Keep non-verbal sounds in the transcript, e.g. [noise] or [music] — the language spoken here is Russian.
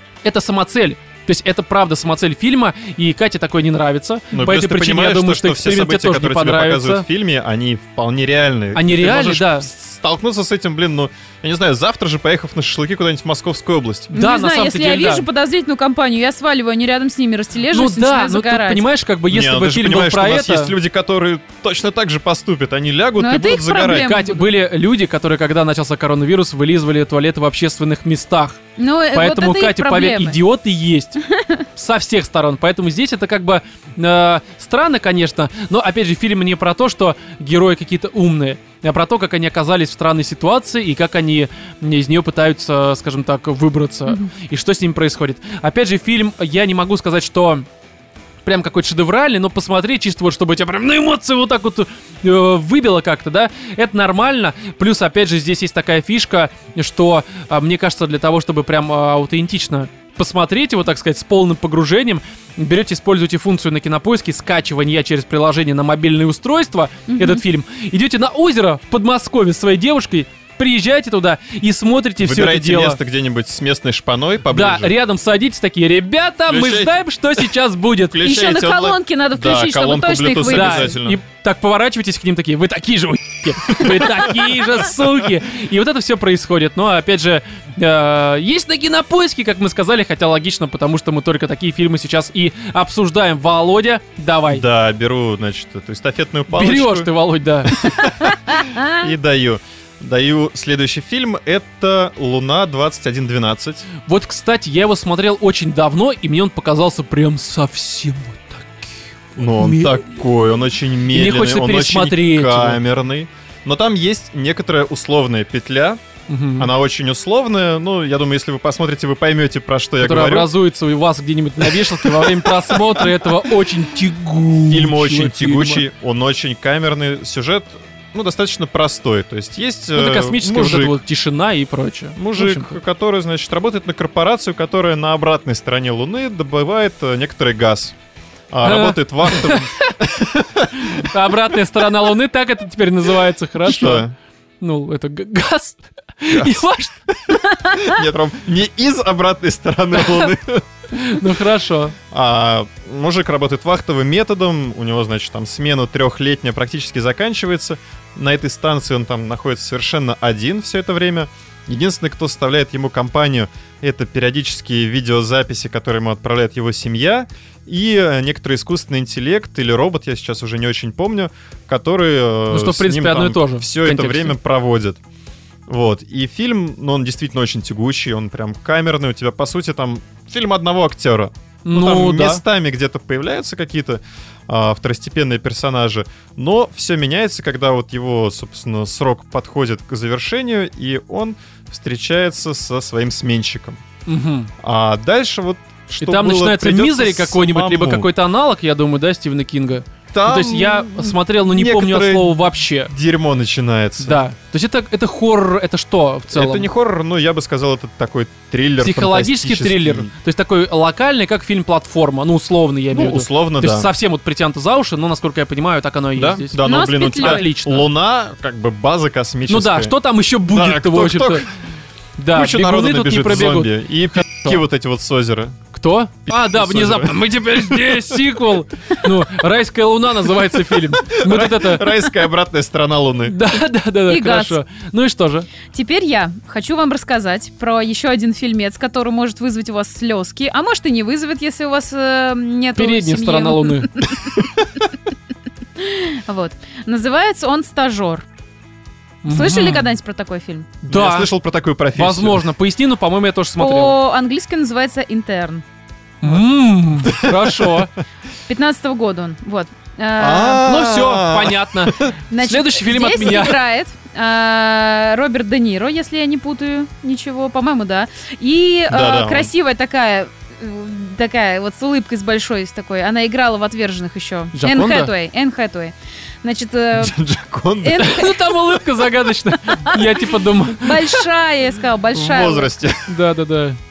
это самоцель. То есть это правда самоцель фильма, и Кате такое не нравится. Ну, По плюс этой ты причине я понимаешь, думаю, что, что, все эксперимент тебе тоже события, не которые тебе понравится. показывают в фильме, они вполне реальные. Они Ты реальны, можешь да. с- Столкнуться с этим, блин, ну, я не знаю, завтра же поехав на шашлыки куда-нибудь в Московскую область. да, Ну, не на знаю, самом-то если я деле, да. вижу подозрительную компанию, я сваливаю, они рядом с ними Ну растележиваются и да, начинаю ну тут, загорать. понимаешь, как бы если Не, ну бы ты же фильм был понимаешь, про что у это... нас есть люди, которые точно так же поступят. Они лягут Ну, и это их будут загорать. проблема. Кать, были люди, которые, когда начался коронавирус, вылизывали туалеты в общественных местах. Ну, э, вот Поэтому, это их Катя, поверь, проблемы. идиоты [laughs] есть. Со всех сторон. Поэтому здесь это как бы э, странно, конечно. Но, опять же, фильм не про то, что герои какие-то умные, а про то, как они оказались в странной ситуации и как они из нее пытаются, скажем так, выбраться. И что с ними происходит. Опять же, фильм, я не могу сказать, что прям какой-то шедевральный, но посмотреть чисто вот, чтобы тебя прям на эмоции вот так вот э, выбило как-то, да, это нормально. Плюс, опять же, здесь есть такая фишка, что, а, мне кажется, для того, чтобы прям а, аутентично посмотреть его, так сказать, с полным погружением, берете, используете функцию на кинопоиске скачивания через приложение на мобильное устройство, этот фильм, идете на озеро в Подмосковье с своей девушкой, приезжайте туда и смотрите все это Выбирайте дело. место где-нибудь с местной шпаной Да, поближе. рядом садитесь такие, ребята, мы Включайте. знаем, что сейчас будет. Включ- Еще на Включайте онлайн. колонки надо Да, включить, чтобы колонку точно их Bluetooth выбить. Да, обязательно. и так поворачивайтесь к ним такие, вы такие же у***ки, вы такие же суки. И вот это все происходит. Но, опять же, э, есть на кинопоиске, как мы сказали, хотя логично, потому что мы только такие фильмы сейчас и обсуждаем. Володя, давай. Да, беру, значит, эту эстафетную палочку. Берешь ты, Володь, да. И даю. Даю следующий фильм. Это «Луна 2112». Вот, кстати, я его смотрел очень давно, и мне он показался прям совсем вот таким. Но Ну, он Ме- такой, он очень медленный, хочется он пересмотреть очень его. камерный. Но там есть некоторая условная петля. Мгм. Она очень условная. Ну, я думаю, если вы посмотрите, вы поймете, про что я которая говорю. образуется у вас где-нибудь на вешалке во время просмотра этого очень тягучего Фильм фильма. очень тягучий, он очень камерный. Сюжет, ну, достаточно простой. То есть есть Ну, это э, космическая вот мужик, эта вот тишина и прочее. Мужик, В общем-то. который, значит, работает на корпорацию, которая на обратной стороне Луны добывает э, некоторый газ. А, А. работает вахтовым. А Обратная сторона Луны, так это теперь называется, [laughs] хорошо? Что? Ну, это г- газ. И ваш- Нет, Ром, не из [laughs] обратной стороны Луны. Ну, хорошо. А мужик работает вахтовым методом, у него, значит, там смена трехлетняя практически заканчивается. На этой станции он там находится совершенно один все это время. Единственный, кто составляет ему компанию, это периодические видеозаписи, которые ему отправляет его семья, и э, некоторый искусственный интеллект или робот, я сейчас уже не очень помню, который э, Ну что, в принципе, одно и то же в все это контексте. время проводит. Вот. И фильм, ну, он действительно очень тягучий, он прям камерный, у тебя, по сути, там фильм одного актера. Ну, там да. местами где-то появляются какие-то а, второстепенные персонажи, но все меняется, когда вот его, собственно, срок подходит к завершению, и он встречается со своим сменщиком. Мгм. А дальше вот И что там было, начинается придется мизери какой-нибудь, либо самому. какой-то аналог, я думаю, да, Стивена Кинга. Ну, Там то есть я смотрел, но не помню от некоторые слова вообще. Дерьмо начинается. Да. То есть это, это хоррор, это что в целом? Это не хоррор, но я бы сказал, это такой триллер. Психологический фантастический. Ну, триллер. То есть такой локальный, как фильм «Платформа». Ну, условно, я имею Ну, в виду. условно, То есть да. совсем вот притянуто за уши, но, насколько я понимаю, так оно и Да, есть здесь. да, Но ну с блин, у тебя петлей. Отлично. Луна, как бы база космическая. Ну да, что там еще будет, кто- в общем-то? кто- Да, Куча народу бегуны тут не набежит пробегут. зомби. И пи***ки вот эти вот с озера. Кто? А, да, Созеров. внезапно. Мы теперь здесь, сиквел. Ну, «Райская луна» называется фильм. Мы тут это... Райская обратная сторона Луны. Да, да, да, да, И газ. хорошо. Ну и что же? Теперь я хочу вам рассказать про еще один фильмец, который может вызвать у вас слезки, а может и не вызовет, если у вас э, нет Передняя сторона луны. [laughs] Вот. Называется он «Стажер». Слышали Мгм. когда-нибудь про такой фильм? Я Да, слышал про такую профессию. [laughs] возможно. Поясни, но, по-моему, я тоже смотрел. По-английски называется «Интерн». М, Хорошо. 15 года он. Вот. Э, А, Ну все, понятно. [laughs] значит, следующий фильм от здесь меня. играет э, Роберт Де Ниро, если я не путаю ничего, по-моему, да. И э, Да-да, он. красивая такая э, такая вот с улыбкой с большой с такой. Она играла в «Отверженных» еще. Энн Джоконда? Хэтуэй. Энн Хэтуэй. Значит, э, Джаконда Энн- Ну там улыбка загадочная. Я типа думаю, большая, я [laughs] сказала, в большая. возрасте. да-да-да.